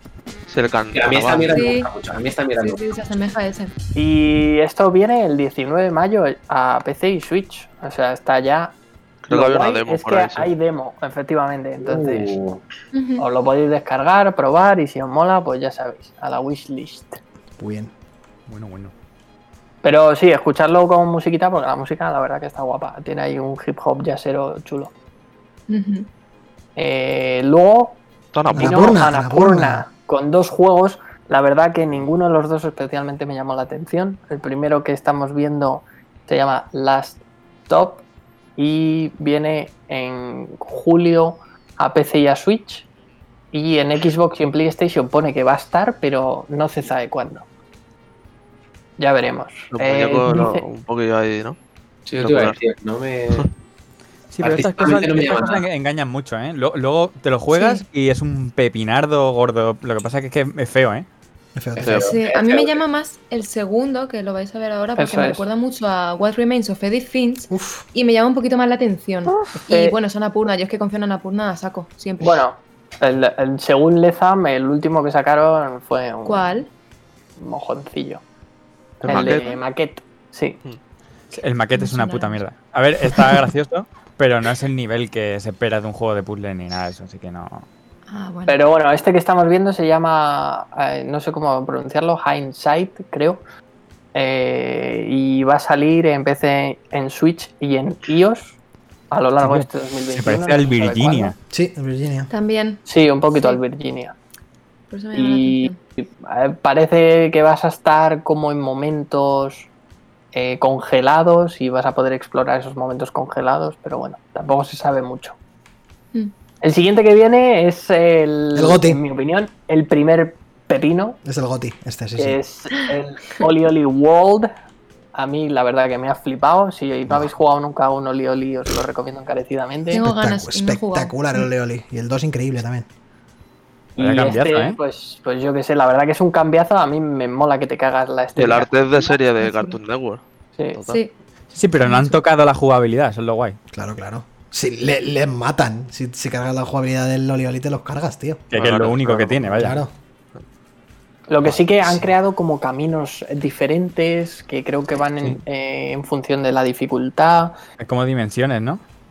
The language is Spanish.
Sí, el can- Que a mí esta carnaval. mierda me Sí. gusta mucho. A mí esta mierda me Sí, gusta. sí, se asemeja a ese. Y esto viene el 19 de mayo a PC y Switch. O sea, está ya. Creo que Lo había una guay demo es por que ahí. sí. hay demo, efectivamente. Entonces, Uh, Ujú. os lo podéis descargar, probar y si os mola, pues ya sabéis, a la wishlist. Muy bien. Bueno, bueno. Pero sí, escucharlo con musiquita, porque la música la verdad que está guapa. Tiene ahí un hip hop jazzero chulo. Ujú. Eh, luego Tan a Nada. punto. vino Annapurna, Annapurna, Annapurna. con dos juegos. La verdad que ninguno de los dos especialmente me llamó la atención. El primero que estamos viendo se llama Last Top y viene en julio a PC y a Switch. Y en Xbox y en PlayStation pone que va a estar, pero no se sabe cuándo. Ya veremos. Los Eh, muñecos, no, dice- un poquillo ahí, ¿no? sí, yo te iba a decir, no me. Sí, pero estas cosas, Artísticamente no me estas llama cosas nada. engañan mucho, ¿eh? Lo- Luego te lo juegas Sí. y es un pepinardo gordo. Lo que pasa es que es que es feo, ¿eh? Es feo, tío. Feo. Sí, a mí me Feo. llama más el segundo, que lo vais a ver ahora, porque Eso me es. recuerda mucho a What Remains of Edith Finch Uf. y me llama un poquito más la atención. eh, Y bueno, es Anapurna, yo es que confío en Anapurna a saco, siempre. Bueno, el- el- según Lezam, el último que sacaron fue un ¿Cuál? mojoncillo. ¿El El, maquete? de maquete, sí. El maquete es No una sé puta nada. mierda. A ver, está gracioso, pero no es el nivel que se espera de un juego de puzzle ni nada de eso, así que no. Ah, bueno. Pero bueno, este que estamos viendo se llama, eh, no sé cómo pronunciarlo, Hindsight, creo. Eh, y va a salir en PC, en Switch y en iOS a lo largo de este 2021. Se parece al no se sabe Virginia. cuándo. Sí, en Virginia. También, Sí, un poquito Sí. al Virginia. por eso me llama la Y atención. y, eh, parece que vas a estar como en momentos eh, congelados y vas a poder explorar esos momentos congelados, pero bueno, tampoco se sabe mucho. Mm. El siguiente que viene es el, El Goti. en mi opinión, el primer pepino, Es el Goti, este, sí, sí. que es el Oli Oli World. A mí la verdad que me ha flipado. Si no habéis jugado nunca a un Oli Oli, os lo recomiendo encarecidamente. Tengo ganas Espectacu- y no he jugado. espectacular el Leoli. Y el 2 increíble también. Y Vaya cambiazo, este, ¿eh? pues, pues yo qué sé, la verdad que es un cambiazo. A mí me mola que te cagas la Y el estética. arte es de serie Ah, de sí. Cartoon Network. Sí. Total. Sí, Sí, pero no han tocado la jugabilidad, eso es lo guay. Claro, claro. Si le, le matan. Si, si cargas la jugabilidad del Leoli, te los cargas, tío. Que, que es lo Claro, único claro. que tiene, vaya. Claro. Lo que sí que han Sí. creado como caminos diferentes que creo que van en, eh, en función de la dificultad. Es como dimensiones, ¿no?